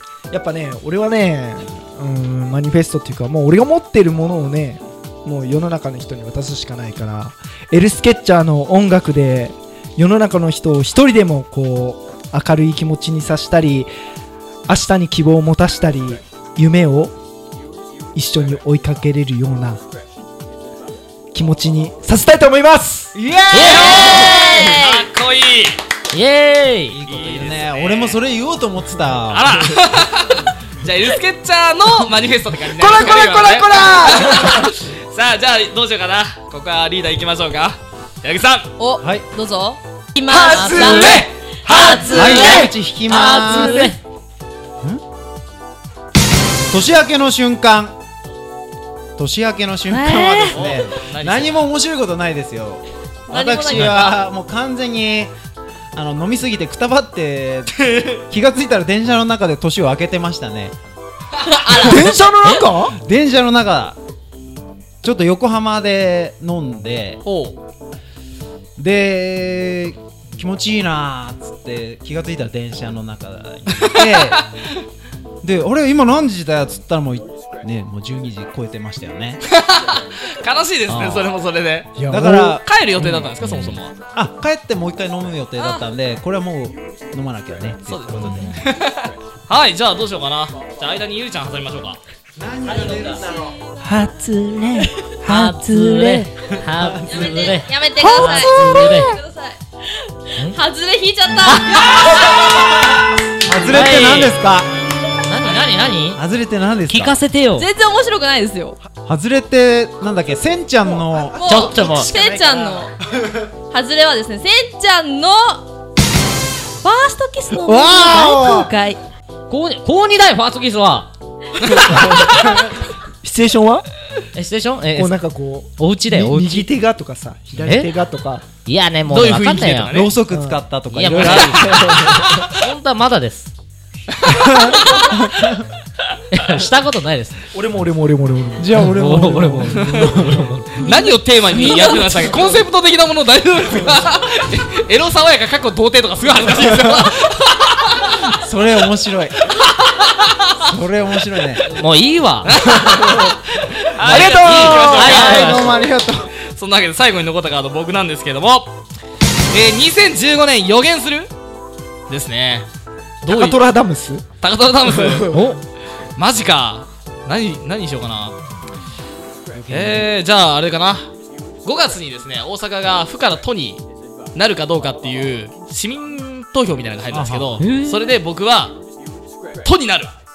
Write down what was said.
やっぱね俺はねうーんマニフェストっていうかもう俺が持ってるものをねもう世の中の人に渡すしかないからエル・スケッチャーの音楽で世の中の人を一人でもこう明るい気持ちにさしたり明日に希望を持たしたり夢を一緒に追いかけれるような気持ちにさせたいと思いますイエーイかっこいいイエーイいいこと言ういいですねね俺もそれ言おうと思ってたあら じゃあエルスケッチャーのマニフェストって感じねこらこらこらこら さあじゃあどうしようかなここはリーダーいきましょうか柳さんお、はいどうぞいきまはすずれ初はいは口引きまずすれ年明けの瞬間年明けの瞬間はですね、えー何も面白いことないですよ何もない私はもう完全にあの飲みすぎてくたばって 気がついたら電車の中で年を明けてましたね電車の中電車の中ちょっと横浜で飲んでほで気持ちいいなーっつって気がついたら電車の中に いてであれ今何時だよっつったらもうねもう12時超えてましたよねう悲しいですあねーそれもそれでいやだから帰る予定だったんですか、そもそもはあ帰ってもう一回飲む予定だったんでこれはもう飲まなきゃねっていうことで はいじゃあどうしようかなじゃあ間にゆりちゃん挟みましょうか何が出るんだろう初恋初れ初やめてれやめてください外れやめてくださいはずれ引いちゃった外れって何ですか何何何外れって何です聞かかせて よ全然面白くないですよ外れってなんだっけせんちゃんのもうちょっともうせんちゃ んのはずれはですねせんちゃんのファーストキスの大公開高二高二だよファーストキスはシチュエーションはえステーションえこうなんかこうお家だよおみ家右手がとかさ左手がとかいやねもうどうねいう分か雰囲ん気ないでよとかねろうそく使ったとかいいやろもういろあ本当はまだです したことないです俺も俺も俺も俺もるじゃあ俺も俺も何をテーマにやってましたっけコンセプト的なもの大丈夫ですか エロ爽やか過去童貞とかすごい恥ずかしいですよそれ面白いそれ面白 いねもういいわ ありがとうはいはいどうもありがとうそんなわけで最後に残ったカード僕なんですけども、えー、2015年予言するですねどうい高トラダムス高田ダムス おマジか何何にしようかなえー、じゃああれかな5月にですね大阪が府から都になるかどうかっていう市民投票みたいなのが入るんですけあどはへーそれで僕は都になる